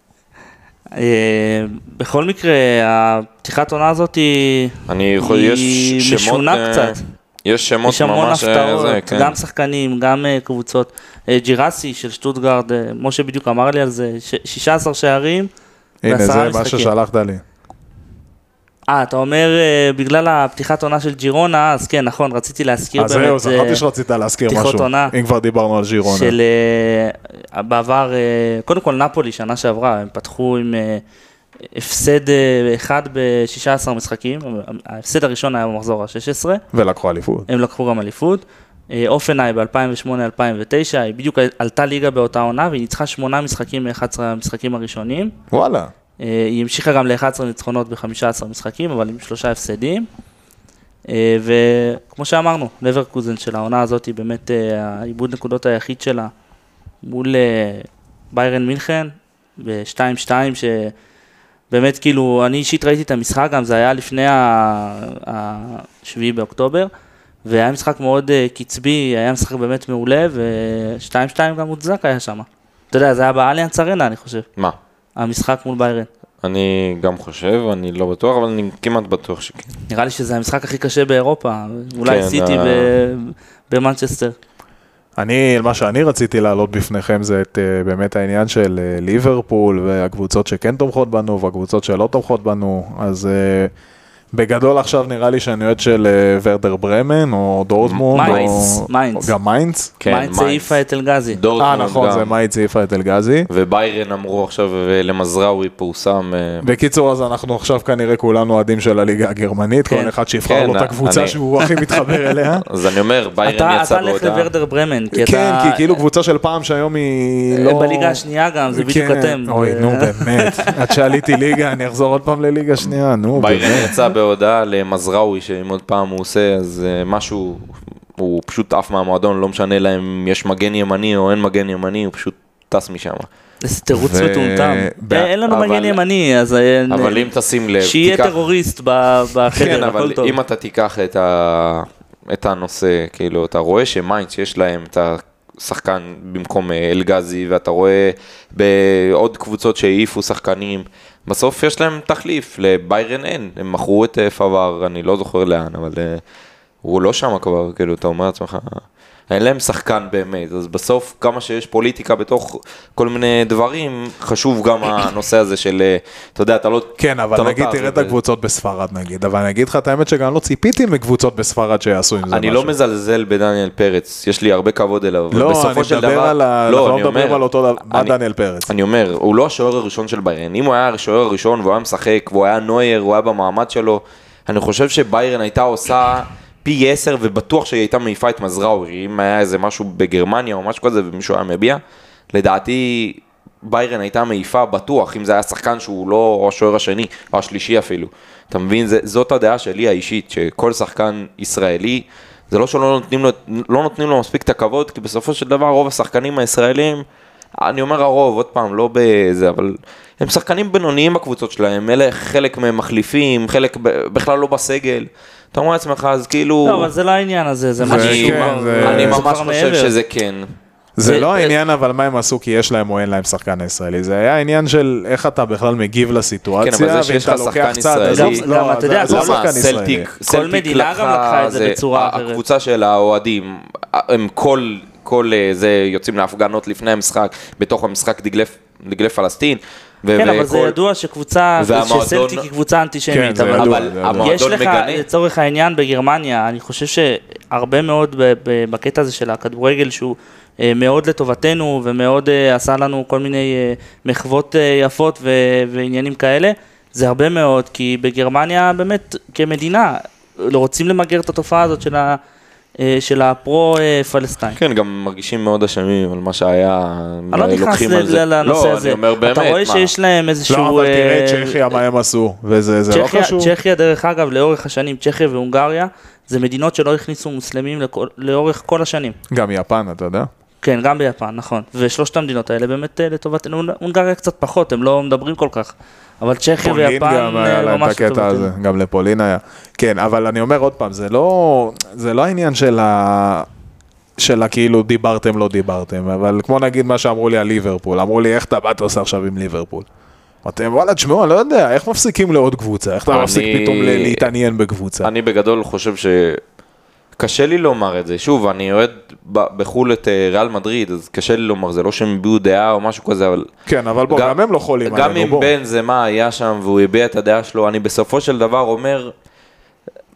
אה, בכל מקרה, הפתיחת עונה הזאת אה, היא... אני יכול, היא יש שמות... משונה אה, קצת. יש שמות יש המון ממש... אה, הפתעות, זה, כן. גם שחקנים, גם אה, קבוצות. אה, ג'ירסי של שטוטגרד, אה, משה בדיוק אמר לי על זה, ש- 16 שערים. הנה, ועשרה זה מה משחקים. ששלחת לי. אה, אתה אומר אה, בגלל הפתיחת עונה של ג'ירונה, אז כן, נכון, רציתי להזכיר אז זהו, באמת זכרתי אה, שרצית להזכיר פתיחות משהו, עונה. אם כבר דיברנו על ז'ירונה. של אה, בעבר, אה, קודם כל נפולי שנה שעברה, הם פתחו עם אה, הפסד אה, אחד ב-16 משחקים, ההפסד הראשון היה במחזור ה-16. ולקחו אליפות. הם לקחו גם אליפות. אה, אופנהי ב-2008-2009, היא בדיוק עלתה ליגה באותה עונה והיא ניצחה שמונה משחקים מ-11 המשחקים הראשונים. וואלה. אה, היא המשיכה גם ל-11 ניצחונות ב-15 משחקים, אבל עם שלושה הפסדים. אה, וכמו שאמרנו, לברקוזן של העונה הזאת היא באמת אה, העיבוד נקודות היחיד שלה מול אה, ביירן מינכן ב-2-2, שבאמת כאילו, אני אישית ראיתי את המשחק גם, זה היה לפני ה-7 באוקטובר, והיה משחק מאוד אה, קצבי, היה משחק באמת מעולה, ו-2-2 גם מוצדק היה שם. אתה יודע, זה היה באליאנס ארנה, אני חושב. מה? המשחק מול ביירן. אני גם חושב, אני לא בטוח, אבל אני כמעט בטוח שכן. נראה לי שזה המשחק הכי קשה באירופה, אולי כן, סיטי ה- ב- במנצ'סטר. אני, מה שאני רציתי להעלות בפניכם זה את אה, באמת העניין של אה, ליברפול והקבוצות שכן תומכות בנו והקבוצות שלא תומכות בנו, אז אה, בגדול עכשיו נראה לי שאני אוהד של אה, ורדר ברמן או דורטמונד, או- מיינץ, מיינץ. או גם מיינץ. כן, מיינץ מיינץ. העיפה את אלגזי. אה דורטמונד נכון, גם. זה מיינץ העיפה את אלגזי. וביירן אמרו עכשיו למזרעוי פורסם. אה, בקיצור, אז אנחנו עכשיו כנראה כולנו אוהדים של הליגה הגרמנית, כן. כל אחד שיבחר כן, לו את הקבוצה אני- שהוא הכי מתחבר אליה. אז אני אומר, ביירן אתה יצא אתה לך בהודעה. לוורדר ברמן, כי אתה... כן, כי כאילו קבוצה של פעם שהיום היא אה, לא... בליגה השנייה גם, זה בדיוק כן, אתם. אה, אוי, נו באמת. עד שעליתי ליגה, אני אחזור עוד פעם לליגה שנייה, נו באמת. ביירן יצא בהודעה למזרעוי, שאם עוד פעם הוא עושה, אז אה, משהו, הוא פשוט עף מהמועדון, לא משנה להם אם יש מגן ימני או אין מגן ימני, הוא פשוט טס משם. איזה תירוץ ו- מטומטם. ב- אה, אין לנו אבל- מגן ימני, אז... אה, אבל אם תשים לב, שיהיה תיקח- טרוריסט ב- כן, בחדר, אבל הכל טוב. לא, אם אתה תיקח את, ה... את הנושא, כאילו, אתה רואה שמיינדס יש להם את השחקן במקום אה, אלגזי, ואתה רואה בעוד קבוצות שהעיפו שחקנים, בסוף יש להם תחליף, לביירן אין, הם מכרו את אה, פאבר, אני לא זוכר לאן, אבל אה, הוא לא שם כבר, כאילו, אתה אומר לעצמך... אין להם שחקן באמת, אז בסוף כמה שיש פוליטיקה בתוך כל מיני דברים, חשוב גם הנושא הזה של, אה, אתה יודע, אתה לא... כן, אתה אבל לא נגיד תעריב תראה את זה. הקבוצות בספרד נגיד, אבל אני אגיד לך את האמת שגם לא ציפיתי מקבוצות בספרד שיעשו עם זה אני משהו. לא מזלזל בדניאל פרץ, יש לי הרבה כבוד אליו, אבל לא, אני בסופו של מדבר דבר... על ה... לא, אנחנו לא אני מדברים אומר- על אותו דבר, מה אני- דניאל פרץ? אני אומר, הוא לא השוער הראשון של ביירן, אם הוא היה השוער הראשון והוא היה משחק, והוא היה נוייר, הוא היה במעמד שלו, אני חושב שביירן הייתה עושה פי 10 ובטוח שהיא הייתה מעיפה את מזראוי, אם היה איזה משהו בגרמניה או משהו כזה ומישהו היה מביע, לדעתי ביירן הייתה מעיפה בטוח, אם זה היה שחקן שהוא לא או השוער השני, או השלישי אפילו. אתה מבין, זה, זאת הדעה שלי האישית, שכל שחקן ישראלי, זה לא שלא נותנים לו, לא נותנים לו מספיק את הכבוד, כי בסופו של דבר רוב השחקנים הישראלים, אני אומר הרוב, עוד פעם, לא בזה, אבל הם שחקנים בינוניים בקבוצות שלהם, אלה חלק מהם מחליפים, חלק ב- בכלל לא בסגל. אתה אומר לעצמך, אז כאילו... לא, אבל זה לא העניין הזה, זה זה משהו אני, שהוא... כן, כבר- זה- אני זה ממש כבר חושב מעבר. שזה כן. זה זה- לא העניין אבל מה הם עשו כי יש להם או אין להם שחקן ישראלי, זה היה העניין של איך אתה בכלל מגיב כן, לסיטואציה, אבל זה שיש לך שחקן ישראלי- עזוב, גם- לא, גם אתה זה- יודע, עזוב כל שחקן ישראלי. סלטיק, כל מדינה גם לקחה את זה בצורה אחרת. אחרת. הקבוצה של האוהדים, הם כל, כל אה, זה יוצאים להפגנות לפני המשחק, בתוך המשחק דגלי, דגלי פלסטין. ו- כן, אבל זה וכל- ידוע שקבוצה, והמועדון- שסלטיק היא קבוצה כן, אנטישמית, זה אבל ידוע, אבל זה ידוע. המועדון יש לך, מגנה. לצורך העניין, בגרמניה, אני חושב שהרבה מאוד ב- ב- בקטע הזה של הכדורגל, שהוא אה, מאוד לטובתנו ומאוד אה, עשה לנו כל מיני אה, מחוות אה, יפות ו- ועניינים כאלה, זה הרבה מאוד, כי בגרמניה באמת, כמדינה, רוצים למגר את התופעה הזאת של, ה, אה, של הפרו-פלסטיין. כן, גם מרגישים מאוד אשמים על מה שהיה, אני לא נכנס לוקחים על ל- זה. ל- לנושא לא, הזה. אני אומר באמת, אתה רואה מה? שיש להם איזשהו... לא, אבל תראה אה, צ'כיה, מה הם עשו, וזה זה לא צ'כיה- קשור. צ'כיה, דרך אגב, לאורך השנים, צ'כיה והונגריה, זה מדינות שלא הכניסו מוסלמים לכל- לאורך כל השנים. גם יפן, אתה יודע. כן, גם ביפן, נכון. ושלושת המדינות האלה באמת אה, לטובת... הונ- הונגריה קצת פחות, הם לא מדברים כל כך. אבל צ'כיה פולין ויפן גם היה אה, להם את ממש הקטע הזה, גם לפולין היה. כן, אבל אני אומר עוד פעם, זה לא, זה לא העניין של ה... של הכאילו דיברתם לא דיברתם, אבל כמו נגיד מה שאמרו לי על ליברפול, אמרו לי איך טבעת עושה עכשיו עם ליברפול. אמרתם וואלה תשמעו, אני לא יודע, איך מפסיקים לעוד קבוצה, איך אתה אני- מפסיק פתאום ל- להתעניין בקבוצה. כן. אני בגדול חושב ש... קשה לי לומר את זה, שוב, אני אוהד ב- בחו"ל את אה, ריאל מדריד, אז קשה לי לומר, זה לא שהם הביעו דעה או משהו כזה, אבל כן, אבל בוא, גם- גם הם לא חולים גם עלינו, אם בוא. בן זה מה היה שם והוא הביע את הדעה שלו, אני בסופו של דבר אומר,